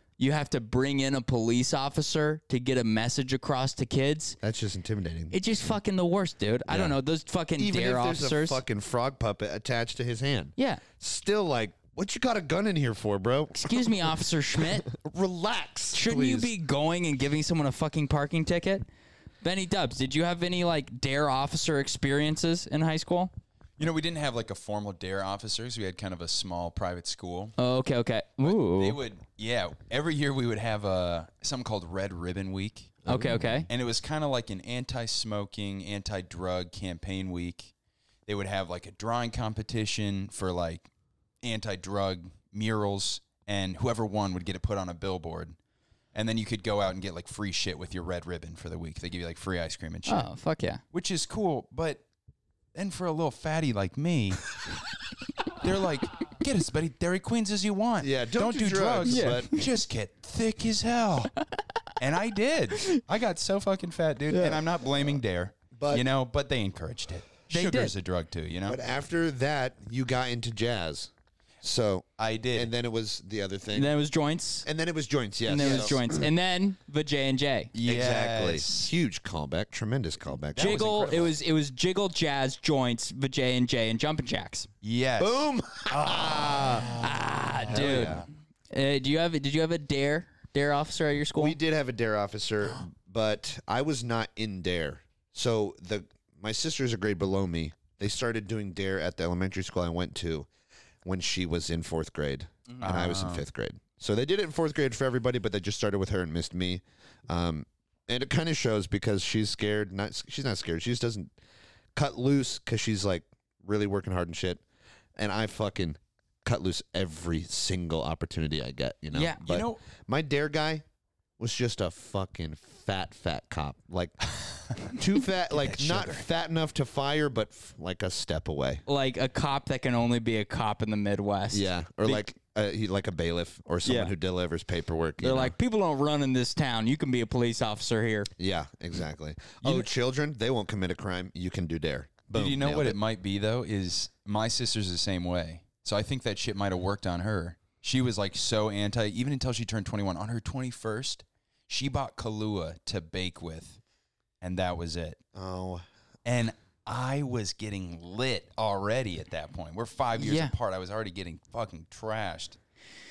you have to bring in a police officer to get a message across to kids, That's just intimidating. it's just fucking the worst, dude. I don't know those fucking Even dare if there's officers. a fucking frog puppet attached to his hand, yeah. still like, what you got a gun in here for, bro? Excuse me, Officer Schmidt. Relax. Shouldn't you be please. going and giving someone a fucking parking ticket? Benny Dubs, did you have any like dare officer experiences in high school? You know, we didn't have like a formal dare officers. We had kind of a small private school. Oh, okay, okay. They Ooh. would, yeah. Every year we would have a something called Red Ribbon Week. okay, okay. and it was kind of like an anti-smoking, anti-drug campaign week. They would have like a drawing competition for like anti-drug murals, and whoever won would get it put on a billboard. And then you could go out and get like free shit with your red ribbon for the week. They give you like free ice cream and shit, Oh, fuck yeah. which is cool. But then for a little fatty like me, they're like, get as many Dairy Queens as you want. Yeah, don't do drugs, Yeah. but- just get thick as hell. and I did. I got so fucking fat, dude. And I'm not blaming Dare, But- but you know, but they encouraged it. They Sugar's did. a drug too, you know. But after that, you got into jazz. So I did. and then it was the other thing, And then it was joints. and then it was joints. Yes, And then it was So- joints. And then the J and J. Exactly. Yes. Huge callback. Tremendous callback. Jiggle. it was it was jiggle, jazz, joints, the J and J, and jumping jacks. Yes. Boom. Ah, dude. Uh, do you have? Did you have a dare dare officer at your school? We did have a dare officer, but I was not in dare. So the my sister's a grade below me. They started doing dare at the elementary school I went to when she was in fourth grade and I was Ah. in fifth grade. So they did it in fourth grade for everybody, but they just started with her and missed me. Um, and it kind of shows because she's scared. Not she's not scared. She just doesn't cut loose because she's like really working hard and shit. And I fucking cut loose every single opportunity I get. You know. Yeah, you But know- my dare guy was just a fucking fat fat cop. Like too fat. like not fat enough to fire, but f- like a step away. like a cop that can only be a cop in the Midwest. Yeah, or like a, he, like a bailiff or someone Yeah. who delivers paperwork. you They're know? like, people don't run in this town. You can be a police officer here. yeah, exactly. oh, children, they won't commit a crime. You can do dare. Boom, Did you know nailed what it. might be though? Is my sister's the same way. So I think that shit might have worked on her. She was like so anti, even until she turned 21. On her 21st, she bought Kahlua to bake with, and that was it. Oh, And I was getting lit already at that point. We're five years Yeah. apart. I was already getting fucking trashed.